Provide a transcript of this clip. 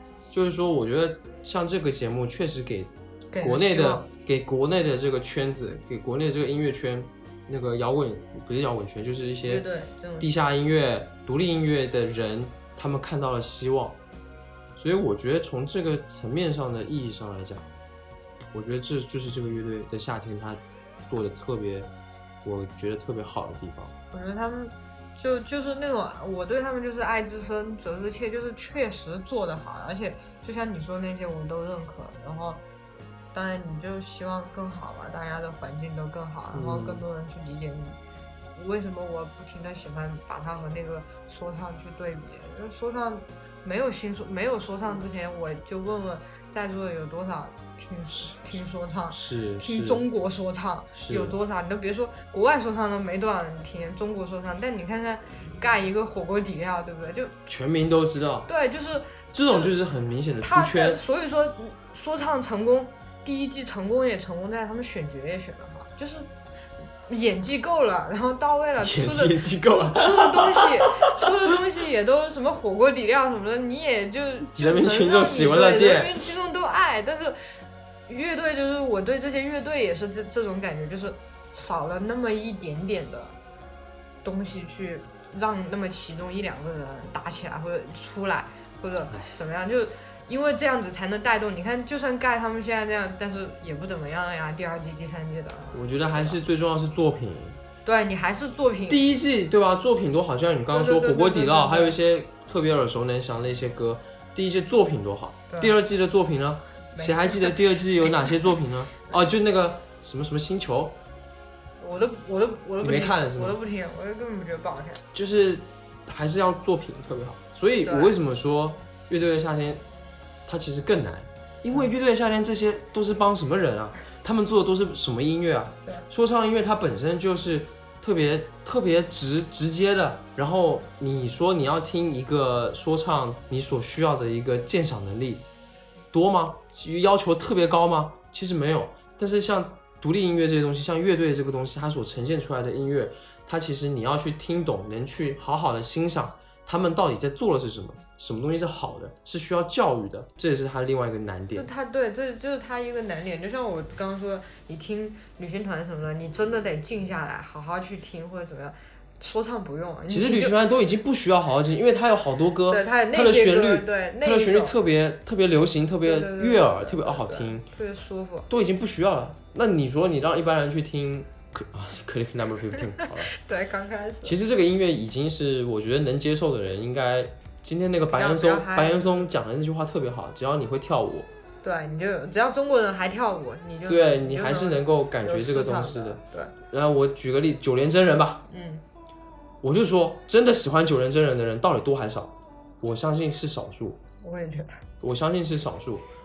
就是说，我觉得像这个节目确实给给人国内希望的给国内的这个圈子，给国内这个音乐圈，那个摇滚不是摇滚圈，就是一对些对这种地下音乐、独立音乐的人，他们看到了希望，所以我觉得从这个层面上的意义上来讲，我觉得这就是这个乐队的夏天他做的特别，我觉得特别好的地方。我觉得他们就就是那种，我对他们就是爱之深，责之切，就是确实做得好，而且就像你说那些，我们都认可。然后，当然你就希望更好吧，大家的环境都更好，然后嗯更多人去理解你。为什么我不停的喜欢把它和那个说唱去对比？因为说唱没有新说没有说唱之前，我就问问在座的有多少听听说唱，是听是中国说唱是有多少？你都别说国外说唱都没多少人听，中国说唱，但你看看盖一个火锅底料，对不对？就全民都知道，对，就是这种就是很明显的出他圈在，。所以说说唱成功，第一季成功也成功在他们选角也选得好，就是演技够了，然后到位了，出演的技机构，出的东西，出的东西也都什么火锅底料什么的，你也就就人民能群众让你喜闻对乐见人民群众都爱。但哎是乐队就是我对这些乐队也是这这种感觉，就是少了那么一点点的东西去让那么其中一两个人打起来或者出来或者怎么样，就因为这样子才能带动。你看，就算盖他们现在这样，但是也不怎么样呀，第二季、第三季的，我觉得还是最重要是作品。对啊你还是作品。第一季对吧？作品多好，就像你刚刚说对对对火锅底对对料，对还有一些特别耳熟能详的一些歌。第一季作品多好，对第二季的作品呢？没谁还记得第二季有哪些作品呢？哦，就那个什么什么星球，我都我都我都不你没听，看是吗我都不听，我就根本不觉得不好看。就是还是要作品特别好。所以对我为什么说乐队的夏天，它其实更难，因为乐队的夏天这些都是帮什么人啊？他们做的都是什么音乐啊对？说唱音乐它本身就是特别特别直直接的。然后你说你要听一个说唱，你所需要的一个鉴赏能力多吗？要求特别高吗？其实没有。但是像独立音乐这些东西，像乐队这个东西，它所呈现出来的音乐，它其实你要去听懂，能去好好的欣赏他们到底在做的是什么，什么东西是好的，是需要教育的，这也是它另外一个难就点。他对，这就是他一个难点。就像我刚刚说的，你听旅行团什么的，你真的得静下来，好好去听或者怎么样。说唱不用，你其实旅听就行团都已经不需要好好听，因为它有好多歌，对他有它那的些旋歌，律，对那它的一旋律首特别特别流行，特别对对对悦耳，对特别对好对听，特别舒服。都已经不需要了。那你说你让一般人去听？可 啊，click number fifteen 好了。对，刚开始。其实这个音乐已经是我觉得能接受的人应该。今天那个白比较岩松比较，嗨白岩松讲的那句话特别好，只要你会跳舞，对，你就有只要中国人还跳舞，你就对你你就还是能够感觉这个东西有市的。场的。然后我举个例，九连真人吧，对，嗯，我就说真的喜欢九连真人的人到底多还少？我相信是少数，我也觉得，我相信是少数。